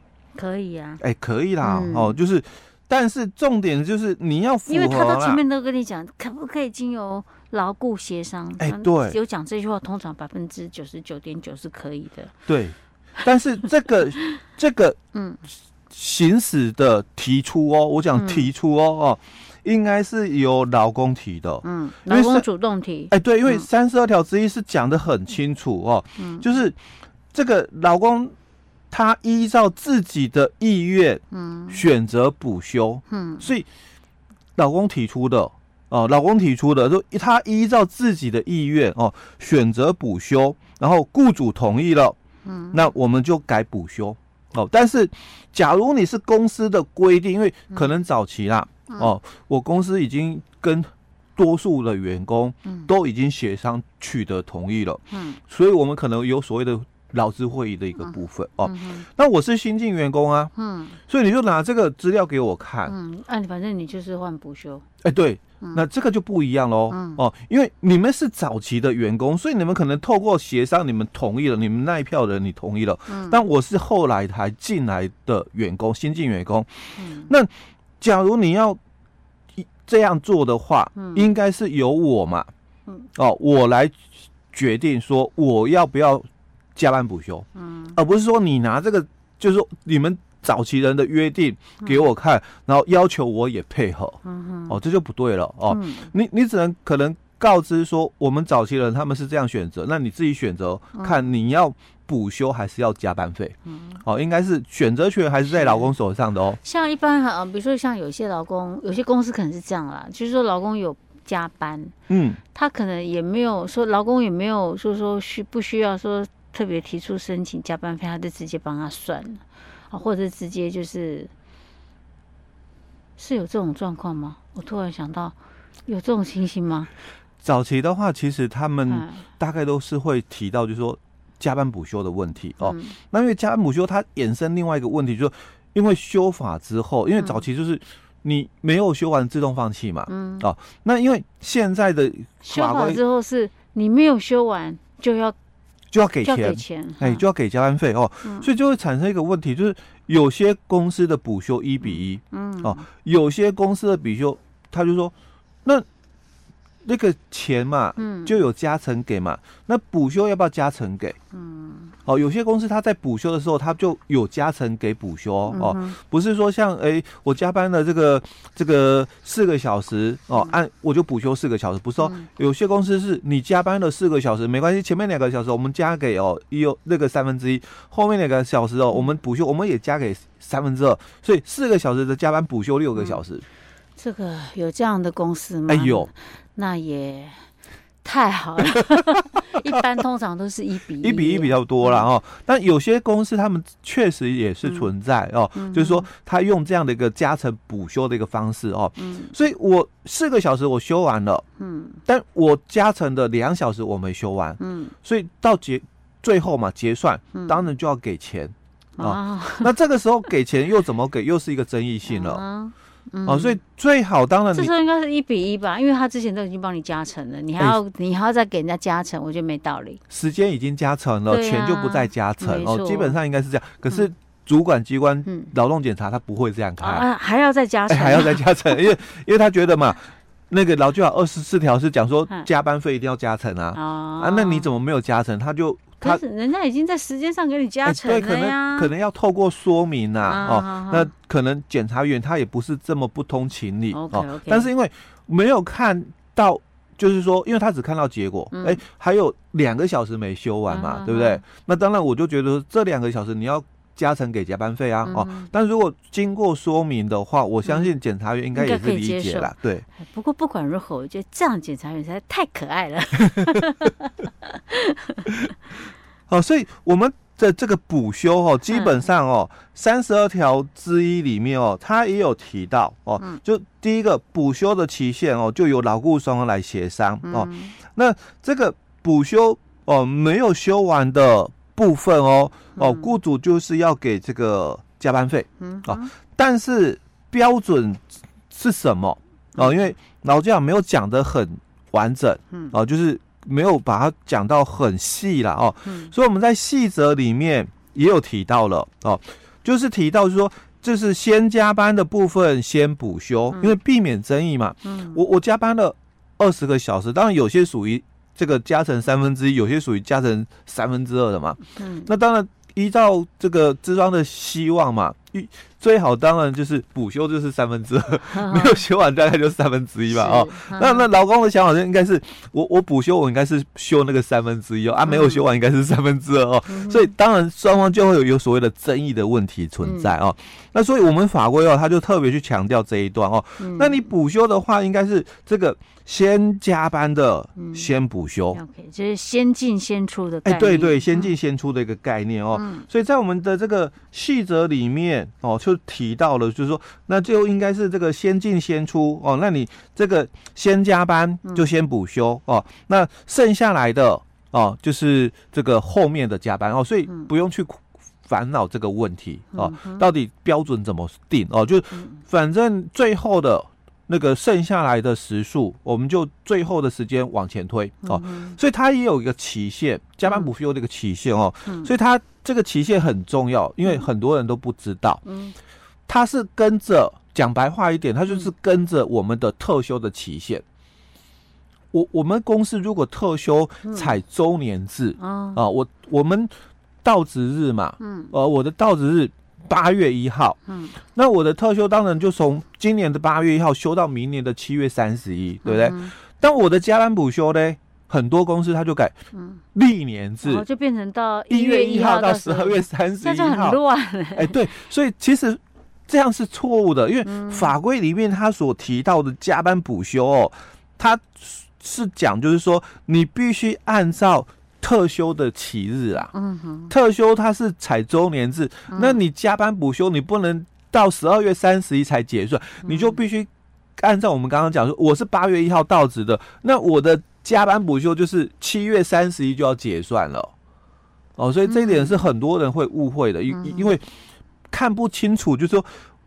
可以啊。哎，可以啦、嗯哦，就是，但是重点就是你要符合因为他到前啦，面都跟你讲，可不可以经由牢固协商？哎嗯对有讲这句话，通常百分之九十九点九是可以的。对，但是 这个这个嗯行使的提出哦，我讲嗯提出哦、哦，应该是由劳工提的，嗯，因为劳工是主动提，哎，对，因为嗯三十二条之一是讲的很清楚哦，嗯就是这个老公他依照自己的意愿嗯选择补休，嗯所以老公提出的哦，老公提出的说他依照自己的意愿哦选择补休，然后雇主同意了，嗯，那我们就改补休哦。但是假如你是公司的规定，因为可能早期啦、嗯哦，我公司已经跟多数的员工嗯都已经协商取得同意了，嗯所以我们可能有所谓的劳资会议的一个部分哦。嗯那我是新进员工啊，嗯所以你就拿这个资料给我看，哎、哎嗯，啊，反正你就是换补休，对嗯。那这个就不一样喽、嗯哦，因为你们是早期的员工，所以你们可能透过协商，你们同意了，你们那一票人你同意了，嗯但我是后来才进来的员工，新进员工。嗯假如你要一这样做的话，嗯应该是由我嘛，嗯哦，我来决定说我要不要加班补休，嗯而不是说你拿这个，就是说你们早期人的约定给我看，然后要求我也配合，嗯哦，这就不对了哦。嗯你你只能可哦嗯能告知说我们早期人他们是这样选择，那你自己选择看你要补休还是要加班费？哦，应该是选择权还是在劳工手上的哦。像一般啊，比如说像有些劳工，有些公司可能是这样啦，就是说劳工有加班，嗯，他可能也没有说劳工也没有说说需不需要说特别提出申请加班费，他就直接帮他算了啊，或者直接就是是有这种状况吗？我突然想到有这种情形吗？早期的话，其实他们嗯大概都是会提到，就是说加班补休的问题哦。嗯那因为加班补休，它衍生另外一个问题，就是因为修法之后，因为早期就是你没有修完自动放弃嘛，嗯，哦，那因为现在的修法好规之后是你没有修完就要就要给就要给钱，钱，哎，嗯就要给加班费哦，嗯所以就会产生一个问题，就是有些公司的补休一比一，嗯哦有些公司的补休，他就说那那个钱嘛，嗯就有加成给嘛，那补休要不要加成给？嗯哦，有些公司他在补休的时候，他就有加成给补休哦，哦嗯哼不是说像哎、我加班了这个这个四个小时哦，按我就补休四个小时，不是哦。嗯有些公司是你加班了四个小时没关系，前面两个小时我们加给哦一哦那个三分之一，后面两个小时哦我们补休我们也加给三分之二，所以四个小时的加班补休六个小时，这个有这样的公司吗？哎呦，那也太好 了。一般通常都是一比一比一比较多嗯啦哦。但有些公司他们确实也是存在哦，嗯就是说他用这样的一个加成补休的一个方式哦，嗯所以我四个小时我休完了，嗯但我加成的两小时我没修完，嗯所以到结最后嘛结算，嗯当然就要给钱。啊那这个时候给钱又怎么给，又是一个争议性了。啊哦，所以最好当然这你哎时候应该是一比一吧，因为他之前都已经帮你加成了，你还要你还要再给人家加成，我觉得没道理。时间已经加成了，对啊钱就不再加成没哦，错基本上应该是这样。可是主管机关嗯劳动检查他不会这样开，啊，还要再加 哎成，还要再加成，因为因为他觉得嘛，那个劳基法二十四条是讲说嗯加班费一定要加成啊啊啊，那你怎么？么没有加成？他就可他是人家已经在时间上给你加哎成对，可了呀，能可能要透过说明呐、啊哦，好好那可能检察员他也不是这么不通情理哦 OK，OK 但是因为没有看到，就是说，因为他只看到结果，哎、嗯还有两个小时没修完嘛，啊对不啊对？那当然，我就觉得这两个小时你要加成给加班费啊，哦。嗯但如果经过说明的话，我相信检察员应该也应该是可以理接解受啦。对，哎不过不管如何，我觉得这样检察员实在太可爱了。哦，所以我们的这个补休哦，嗯基本上哦，三十二条之一里面哦，它也有提到哦，嗯就第一个补休的期限哦，就由劳雇双方来协商哦。嗯那这个补休哦，没有休完的部分哦，哦，雇主就是要给这个加班费，嗯哦但是标准是什么哦？因为劳教没有讲得很完整，嗯哦，就是没有把它讲到很细啦哦。嗯所以我们在细则里面也有提到了哦，就是提到说，这是先加班的部分先补休，因为避免争议嘛。嗯我我加班了二十个小时，当然有些属于这个加成三分之一，有些属于加成三分之二的嘛。嗯那当然依照这个资方的希望嘛，一最好当然就是补休就是三分之二，没有休完大概就是三分之一吧哦。嗯 是嗯那那劳工的想法就应该是我我补休我应该是休那个三分之一哦啊嗯没有休完应该是三分之二哦，所以当然双方就会有有所谓的争议的问题存在哦。嗯那所以我们法规哦，他就特别去强调这一段哦。嗯那你补休的话，应该是这个先加班的嗯嗯先补休， OK，就是先进先出的概哦哎、念。对对，先进先出的一个概念哦。嗯所以在我们的这个细则里面哦，就提到了，就是说，那就应该是这个先进先出哦。那你这个先加班就先补休、哦，那剩下来的哦，就是这个后面的加班哦，所以不用去苦烦恼这个问题哦，到底标准怎么定哦？就反正最后的。那个剩下来的时数，我们就最后的时间往前推嗯哦，所以它也有一个期限，加班补休的一个期限哦，嗯所以它这个期限很重要，因为很多人都不知道，嗯它是跟着讲白话一点，它就是跟着我们的特休的期限。我我们公司如果特休嗯采周年制哦啊、我我们到职日嘛，嗯呃，我的到职日八月一号，嗯，那我的特休当然就从今年的八月一号休到明年的七月三十一，对不对？嗯但我的加班补休呢，很多公司它就改嗯，历年然后制，就变成到哦一月一一号到到十二月，三十那一就很号。乱了。哎，对，所以其实这样是错误的，因嗯为法规里面它所提到的加班补休哦，它是讲就是说你必须按照特休的起日啊，嗯哼，嗯特休它是采周年制，那你加班补休你不能到十二月三十一才结算，嗯你就必须按照我们刚刚讲说，我是八月一号到职的，那我的加班补休就是七月三十一就要结算了。哦，所以这一点是很多人会误会的，因、嗯因为看不清楚，就是说